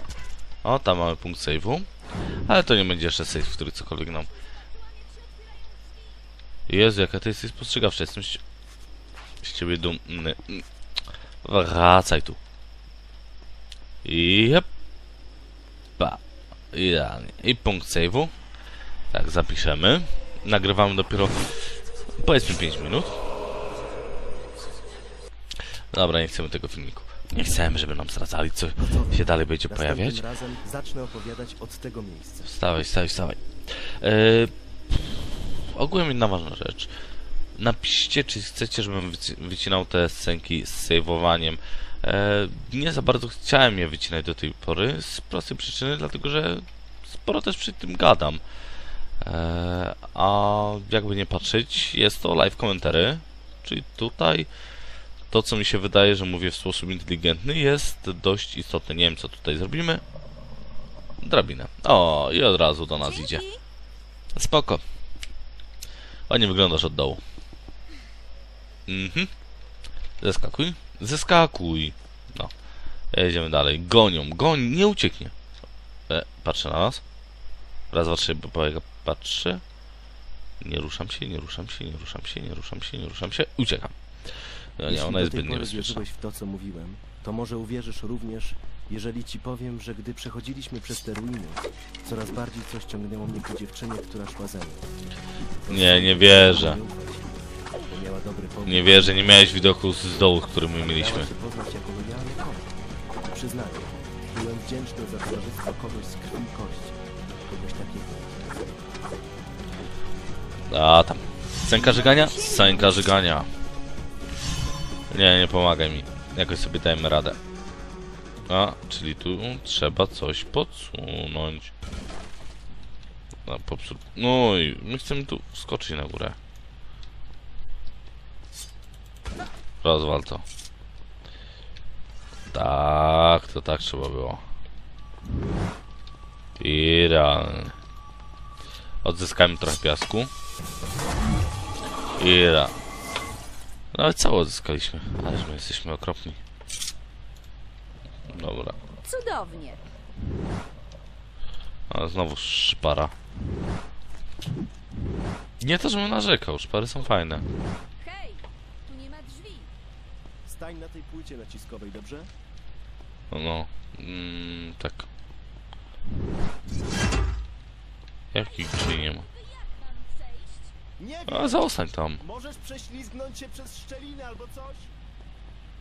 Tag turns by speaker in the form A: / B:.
A: O, tam mamy punkt save'u. Ale to nie będzie jeszcze save, który cokolwiek nam... Jezu, jaka ty jesteś spostrzegawcza. Jestem z, z ciebie dumny. Wracaj tu. Jep. Pa. Idealnie. I punkt save'u. Tak, zapiszemy. Nagrywamy dopiero powiedzmy 5 minut. Dobra, nie chcemy tego filmiku. Nie chcemy, żeby nam zdradzali, co się dalej będzie pojawiać.
B: Razem zacznę opowiadać od tego miejsca.
A: Wstawaj, wstawaj, wstawaj. E, ogólnie jedna ważna rzecz. Napiszcie, czy chcecie, żebym wyci- wycinał te scenki z sejwowaniem. E, nie za bardzo chciałem je wycinać do tej pory, z prostej przyczyny, dlatego że sporo też przy tym gadam. E, a jakby nie patrzeć, jest to live komentary, czyli tutaj to, co mi się wydaje, że mówię w sposób inteligentny, jest dość istotne. Nie wiem, co tutaj zrobimy. Drabinę. O, i od razu do nas
C: Dzięki.
A: idzie. Spoko. Ładnie wyglądasz od dołu. Mhm. Zeskakuj. Zeskakuj. No. Jedziemy dalej. Gonią. Goń. Nie ucieknie. E, patrzę na nas. Raz, dwa, trzy. patrzy. Nie ruszam się, nie ruszam się, nie ruszam się, nie ruszam się, nie ruszam się. Uciekam. No nie, ona jest zbyt niebezpieczna.
B: w to, co mówiłem, to może uwierzysz również, jeżeli ci powiem, że gdy przechodziliśmy przez te ruiny, coraz bardziej coś ciągnęło mnie ku dziewczynie, która szła za mną.
A: Nie, nie wierzę.
B: Nie
A: wierzę, nie miałeś widoku z dołu, który my mieliśmy.
B: Przyznaję, byłem wdzięczny za towarzystwo kogoś z krwi i kości. Kogoś takiego.
A: A tam. Scenka żygania? Scenka żygania. Nie, nie pomagaj mi. Jakoś sobie dajemy radę. A, czyli tu trzeba coś podsunąć. No, popsu... No i my chcemy tu wskoczyć na górę. Rozwal to. Tak, to tak trzeba było. Idealnie. Odzyskajmy trochę piasku. Ira. Nawet cało odzyskaliśmy. Ależ my jesteśmy okropni. Dobra.
C: Cudownie.
A: A znowu szpara. Nie to, żebym narzekał. Szpary są fajne.
C: Hej, tu nie ma drzwi.
B: Stań na tej płycie naciskowej, dobrze?
A: No, no. Mm, tak. Jakich drzwi nie ma?
C: Mam przejść?
B: Nie
A: A, zostań tam.
B: Możesz prześlizgnąć się przez szczelinę albo coś?